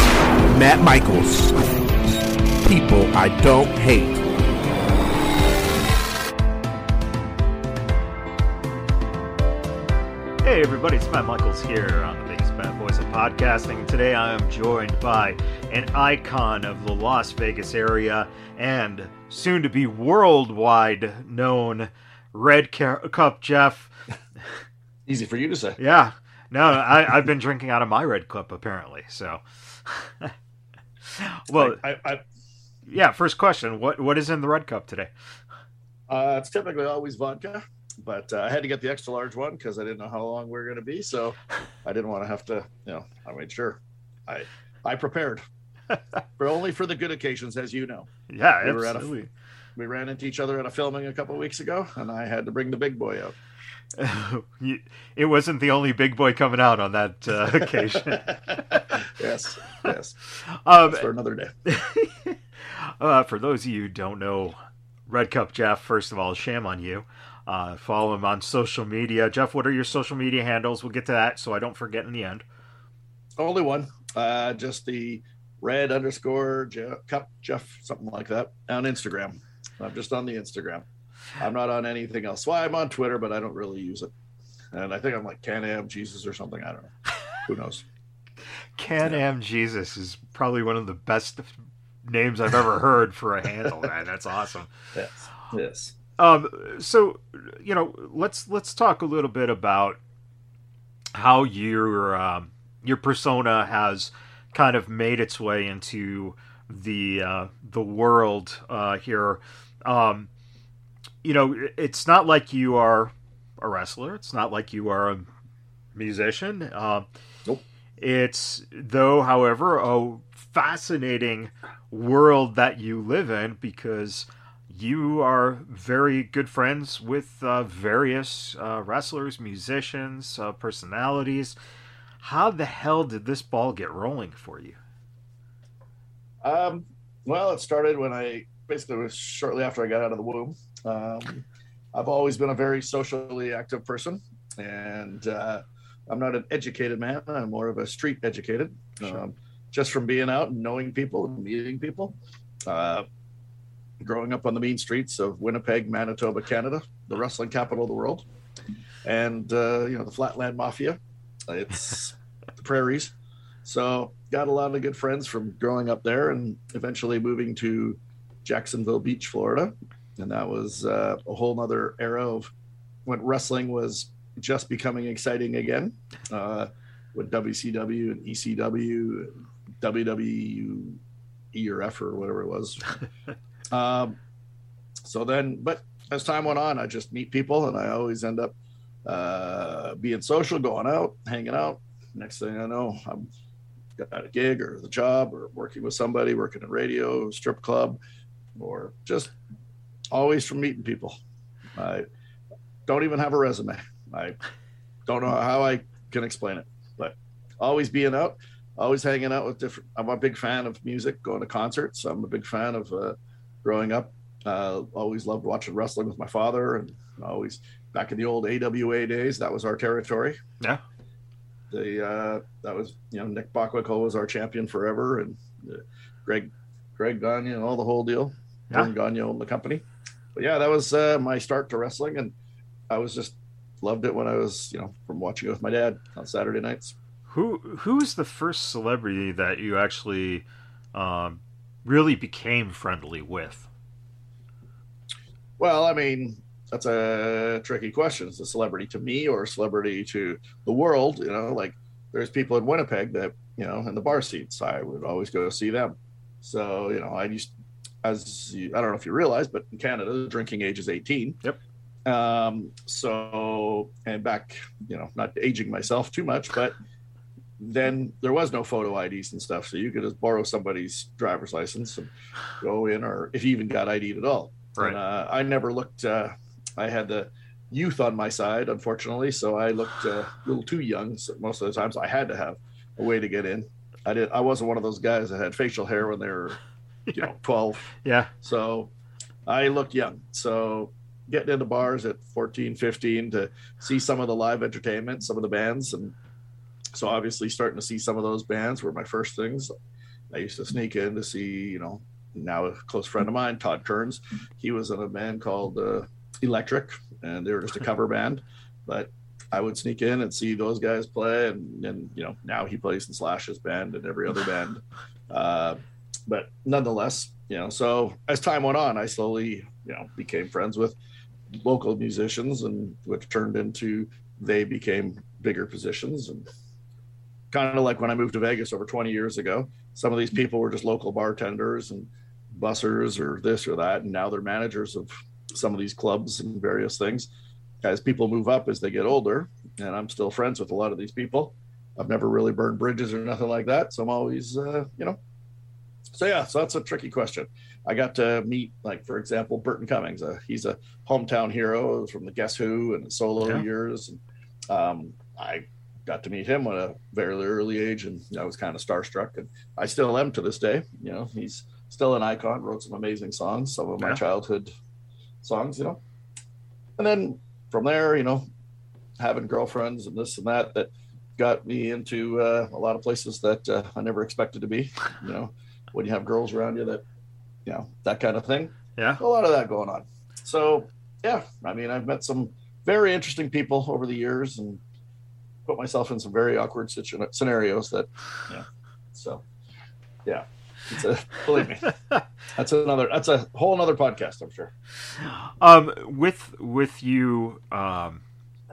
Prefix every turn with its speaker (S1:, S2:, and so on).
S1: Matt Michaels. People I don't hate.
S2: Hey everybody, it's Matt Michaels here on the Vegas Badboyz of Podcasting. Today I am joined by an icon of the Las Vegas area and soon to be worldwide known Red Cup Geoff.
S3: Easy for you to say.
S2: Yeah. No, I, I've been drinking out of my Red Cup apparently. So, well,
S3: I, I,
S2: yeah. First question: What what is in the Red Cup today?
S3: uh, it's typically always vodka, but uh, I had to get the extra large one because I didn't know how long we were going to be, so I didn't want to have to. You know, I made sure I I prepared, for only for the good occasions, as you know.
S2: Yeah,
S3: We at a- We ran into each other at a filming a couple weeks ago, and I had to bring the big boy out.
S2: It wasn't the only big boy coming out on that uh, occasion.
S3: yes, yes.
S2: Um,
S3: for another day.
S2: uh, for those of you who don't know Red Cup Geoff, first of all, shame on you. Uh, follow him on social media. Geoff, what are your social media handles? We'll get to that so I don't forget in the end.
S3: Only one. Uh, just the red underscore Geoff, cup Geoff, something like that, on Instagram. I'm just on the Instagram. I'm not on anything else. Well, I'm on Twitter, but I don't really use it. And I think I'm like Can Am Jesus or something. I don't know. Who knows?
S2: Can Am Jesus is probably one of the best names I've ever heard for a handle, man. That's awesome.
S3: Yes. Yes.
S2: Um, so you know, let's let's talk a little bit about how your um, your persona has kind of made its way into the uh, the world uh, here. Um, you know, it's not like you are a wrestler. It's not like you are a musician. Uh,
S3: Nope.
S2: It's though, however, a fascinating world that you live in because you are very good friends with uh, various uh, wrestlers, musicians, uh, personalities. How the hell did this ball get rolling for you?
S3: Um, well, it started when I basically was shortly after I got out of the womb. Um, I've always been a very socially active person, and uh, I'm not an educated man. I'm more of a street educated,
S2: Sure.
S3: um, just from being out and knowing people and meeting people. Uh, growing up on the mean streets of Winnipeg, Manitoba, Canada, the wrestling capital of the world, and uh, you know the Flatland Mafia. It's the prairies. So got a lot of good friends from growing up there and eventually moving to Jacksonville Beach, Florida. And that was uh, a whole nother era of when wrestling was just becoming exciting again uh, with WCW and ECW, WWE E or F or whatever it was. um, so then, but as time went on, I just meet people and I always end up uh, being social, going out, hanging out. Next thing I know, I'm got a gig or the job or working with somebody, working in radio, strip club, or just always from meeting people. I don't even have a resume. I don't know how I can explain it, but always being out, always hanging out with different. I'm a big fan of music, going to concerts. I'm a big fan of uh, growing up. Uh, always loved watching wrestling with my father, and always back in the old AWA days. That was our territory
S2: Yeah.
S3: the uh, that was you know Nick Bockwinkel was our champion forever, and uh, Greg Greg Gagne and all the whole deal.
S2: Yeah.
S3: Gagne owned the company, but yeah, that was uh, my start to wrestling, and I was just loved it when I was you know from watching it with my dad on Saturday nights.
S2: Who who's the first celebrity that you actually um, really became friendly with?
S3: Well, I mean that's a tricky question. Is a celebrity to me or a celebrity to the world? You know, like there's people in Winnipeg that you know in the bar seats. I would always go see them. So you know, I used as you, I don't know if you realize, but in Canada, the drinking age is 18.
S2: Yep.
S3: Um, so and back, you know, not aging myself too much, but then there was no photo IDs and stuff, so you could just borrow somebody's driver's license and go in, or if you even got ID'd at all.
S2: Right.
S3: And, uh, I never looked. Uh, I had the youth on my side, unfortunately, so I looked uh, a little too young. So most of the times, I had to have a way to get in. I did. I wasn't one of those guys that had facial hair when they were, you know, twelve.
S2: Yeah.
S3: So I looked young. So getting into bars at 14, 15 to see some of the live entertainment, some of the bands, and so obviously starting to see some of those bands were my first things. I used to sneak in to see, you know, now a close friend of mine, Todd Kerns. He was in a band called uh, Electric, and they were just a cover band. But I would sneak in and see those guys play, and, and you know now he plays in Slash's band and every other band. Uh, but nonetheless, you know, so as time went on, I slowly, you know, became friends with local musicians, and which turned into they became bigger positions and kind of like when I moved to Vegas over 20 years ago. Some of these people were just local bartenders and bussers or this or that, and now they're managers of some of these clubs and various things. As people move up as they get older, and I'm still friends with a lot of these people. I've never really burned bridges or nothing like that, so I'm always, uh, you know. So yeah, so that's a tricky question. I got to meet, like for example, Burton Cummings. Uh, he's a hometown hero from the Guess Who and solo yeah. years. And, um, I got to meet him at a very early age, and I was kind of starstruck, and I still am to this day. You know, he's still an icon. Wrote some amazing songs, some of my yeah. childhood songs. You know, and then from there, you know, having girlfriends and this and that that got me into uh, a lot of places that uh, I never expected to be. You know, when you have girls around you that, you know, that kind of thing.
S2: Yeah,
S3: a lot of that going on. So yeah, I mean, I've met some very interesting people over the years and put myself in some very awkward situ- scenarios that, yeah. So, yeah, it's a, believe me, that's another, that's a whole another podcast, I'm sure.
S2: Um, with, with you, um,